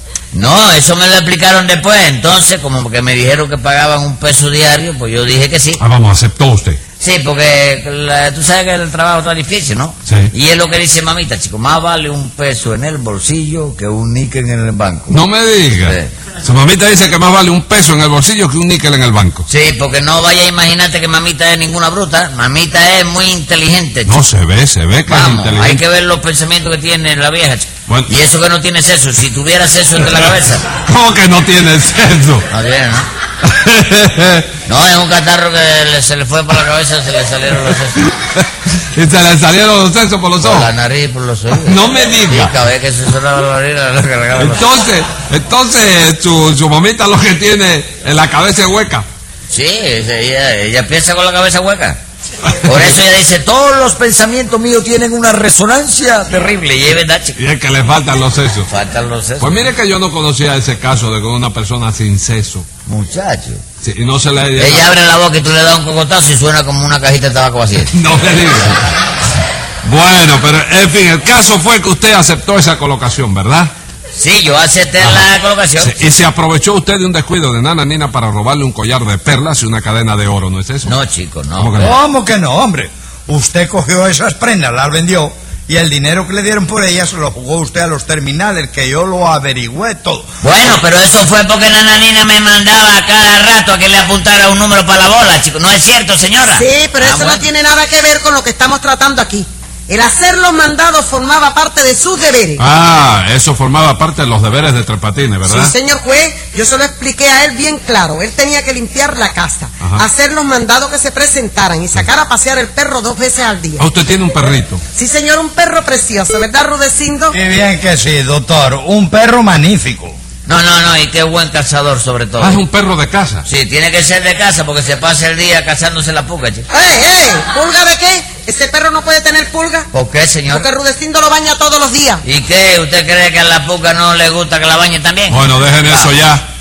No, eso me lo explicaron después. Entonces, como que me dijeron que pagaban un peso diario, pues yo dije que sí. Ah, vamos, aceptó usted. Sí, porque la- tú sabes que el trabajo está difícil, ¿no? Sí. Y es lo que dice mamita, chico, más vale un peso en el bolsillo que un níquel en el banco. No me diga. Su mamita dice que más vale un peso en el bolsillo que un níquel en el banco. Sí, porque no vaya a imaginarte que mamita es ninguna bruta. Mamita es muy inteligente, chico. No se ve, se ve que es Vamos, inteligente. hay que ver los pensamientos que tiene la vieja, chico. Bueno. Y eso que no tiene sexo, si tuviera sexo de la cabeza. ¿Cómo que no tiene sexo? No tiene, ¿no? No, es un catarro que le- se le fue para la cabeza, se le salieron los sesos. y se le salieron los sexos por los Por la ojos. nariz y por los oídos. No me diga. Sí, cada vez que se sonaba la nariz, la- la- la- la- la- Entonces, entonces su, su mamita lo que tiene en la cabeza es hueca. Sí, ella, ella piensa con la cabeza hueca. Por eso ella dice, todos los pensamientos míos tienen una resonancia terrible. Y es verdad, chico. Y es que le faltan los sesos. Faltan los sesos. Pues mire que yo no conocía ese caso de que una persona sin seso. Muchacho. sí, y no se le... Ella abre la boca y tú le das un cocotazo y suena como una cajita de tabaco vacía. No me diga. Bueno, pero en fin, el caso fue que usted aceptó esa colocación, ¿verdad? Sí, yo acepté la colocación. Se- Y se aprovechó usted de un descuido de Nana Nina para robarle un collar de perlas y una cadena de oro, ¿no es eso? No, chico, ¿Cómo que no. no? ¿Cómo que no, hombre? Usted cogió esas prendas, las vendió y el dinero que le dieron por ellas se lo jugó usted a los terminales, que yo lo averigüé todo. Bueno, pero eso fue porque Nananina me mandaba a cada rato a que le apuntara un número para la bola, chico. ¿No es cierto, señora? Sí, pero Ah, eso bueno. no tiene nada que ver con lo que estamos tratando aquí. El hacer los mandados formaba parte de sus deberes. Ah, eso formaba parte de los deberes de Trepatine, ¿verdad? Sí, señor juez, yo se lo expliqué a él bien claro. Él tenía que limpiar la casa, Ajá. hacer los mandados que se presentaran y sacar a pasear el perro dos veces al día. Oh. Ah, usted tiene un perrito. Sí, señor, un perro precioso, ¿verdad, Rudecindo? Eh. Qué bien que sí, doctor. Un perro magnífico. No, no, no, y qué buen cazador sobre todo. Ah, es un perro de casa. Sí, tiene que ser de casa porque se pasa el día cazándose la puca, chico. ¡Eh, eh! ¿Pulga de qué? ¿Ese perro no puede tener pulga? ¿Por qué, señor? Porque Rudecindo lo baña todos los días. ¿Y qué? ¿Usted cree que a la puca no le gusta que la bañen también? Bueno, dejen Ah. eso ya.